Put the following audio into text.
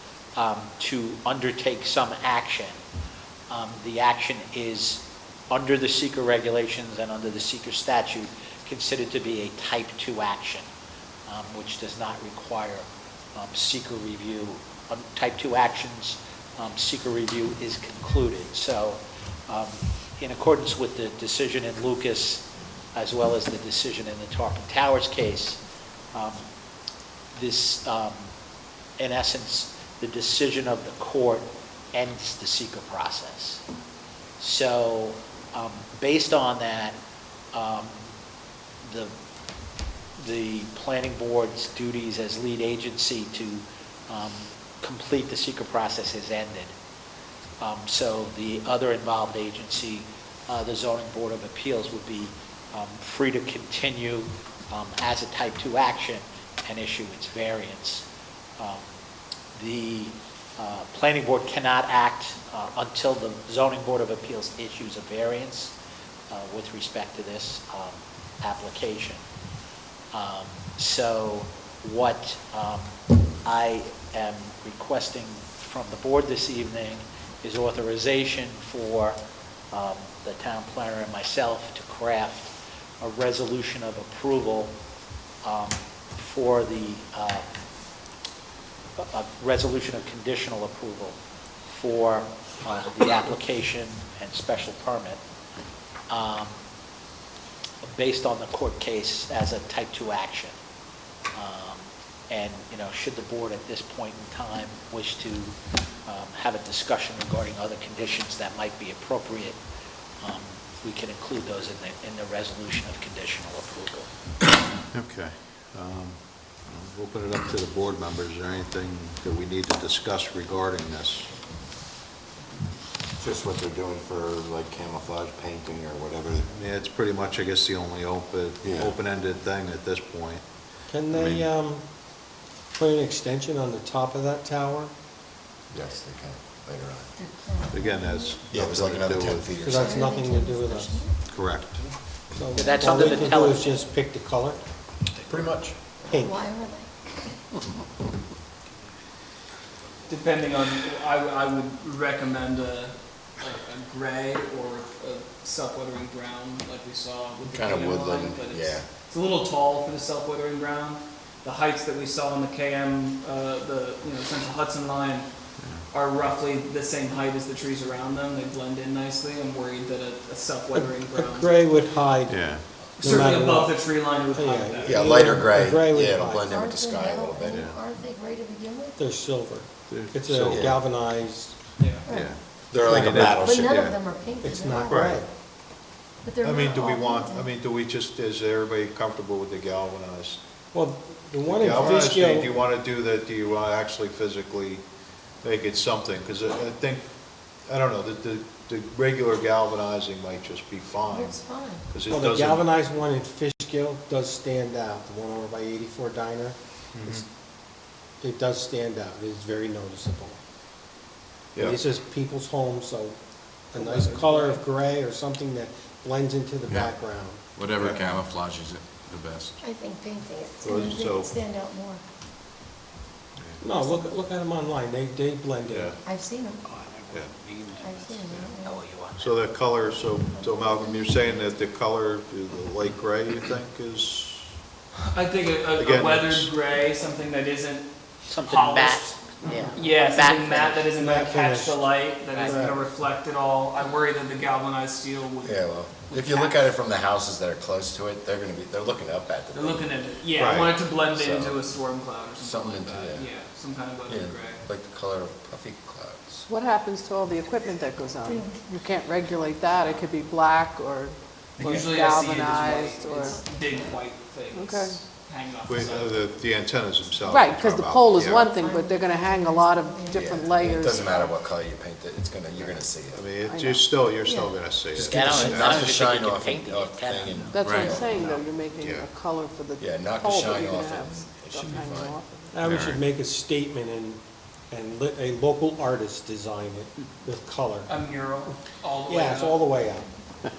um, to undertake some action. Um, The action is, under the seeker regulations and under the seeker statute, considered to be a type 2 action, um, which does not require um, seeker review. Um, Type 2 actions, um, seeker review is concluded. So um, in accordance with the decision in Lucas, as well as the decision in the Tarpon Towers case, um, this, um, in essence, the decision of the court ends the seeker process. So, um, based on that, um, the, the planning board's duties as lead agency to um, complete the seeker process is ended. Um, So the other involved agency, uh, the zoning board of appeals, would be um, free to continue um, as a type 2 action and issue its variance. Um, The uh, planning board cannot act uh, until the zoning board of appeals issues a variance uh, with respect to this um, application. Um, So what um, I am requesting from the board this evening is authorization for um, the town planner and myself to craft a resolution of approval um, for the, uh, a a resolution of conditional approval for uh, the application and special permit. Um, based on the court case as a type 2 action. Um, And, you know, should the board at this point in time wish to um, have a discussion regarding other conditions that might be appropriate, um, we can include those in the, in the resolution of conditional approval. Okay. Um, I'll Open it up to the board members. Is there anything that we need to discuss regarding this? Just what they're doing for like camouflage painting or whatever. I mean, it's pretty much, I guess, the only open, Yeah. open-ended thing at this point. Can I they mean- um, put an extension on the top of that tower? Yes, they can, later on. Again, that's. Yeah, it was like nothing to another do ten with- feet or Because that's something. nothing to do with us. Correct. So But that's under the All we tele- can do is just pick the color, Pretty much. pink. Why were they? Depending on, I, I would recommend a, a, a gray or a self-weathering brown, like we saw with the Kinda KM line, woodland, but yeah. it's, it's a little tall for the self-weathering brown. The heights that we saw on the KM, uh, the, you know, Central Hudson line are roughly the same height as the trees around them, they blend in nicely, I'm worried that a, a A self-weathering a brown, gray would hide, Yeah. no certainly matter above what. the tree line, it would Yeah, hide that. Yeah, lighter gray, A gray with yeah, it'll white. blend in with the Aren't sky a little they- bit. Aren't they gray to begin with? They're silver. They're It's silver. a galvanized, Yeah. Yeah. They're like Right, it a is. But battleship. none yeah. of them are pink it's at all. not gray. Right. But they're I mean, not do we all want, pink. I mean, do we just, is everybody comfortable with the galvanized? Well, the one in Galvanized thing, Do you Fishkill, want to do that, do you want to actually physically make it something? Because I I think, I don't know, the, the, the regular galvanizing might just be fine. Looks fine. 'cause it well, the doesn't- galvanized one in Fishkill does stand out, the one over by 84 Diner. Mm-hmm. It's- It does stand out, it is very noticeable. Yeah. This is people's homes, so a nice color of gray or something that blends into the Yeah. background. Whatever Yeah. camouflages it the best. I think painting it, So- they so- would stand out more. No, look, look at them online, they, they blend in. Yeah, I've seen them, yeah. I've seen How them. are Oh, you on? So the color, so, so Malcolm, you're saying that the color, the light gray, you think is, I think a, a- Again, a weathered it's- gray, something that isn't Something matte, Polished. yeah. Yeah, Matte something matte that finish. isn't Matte gonna catch finish. the light, that isn't Right. gonna reflect at all. I worry that the galvanized steel would, Yeah, well, if you look at it from the houses that are close to it, they're gonna be, they're looking up at the. they're looking at it, yeah, I Right. want it to blend So- into a storm cloud or something Something like into that, that. yeah, some kind of Yeah, weathered gray. like the color of puffy clouds. What happens to all the equipment that goes on? You can't regulate that, it could be black or or Usually I see it galvanized as white, or... it's big white Okay. things hanging off the wait, side. uh, the, the antennas themselves? Right, because the pole is Yeah. one thing, but they're going to hang a lot of different Yeah, It layers. doesn't matter what color you paint it, it's gonna, you're gonna see I it. mean, I it's, you're know. still, you're still Yeah. gonna see Just it. I get the don't- I sh- not don't the think shine you can off, paint the off antenna. thing and- That's what I'm Right. saying, though, you're making Yeah. a color for the Yeah, knock the pole that shine you're going off to it. have It stuff should be hanging fine. off. Now we should Alright. make a statement and, and let a local artist design it with color. A mural, all the way Yeah, it's all up. the way up. the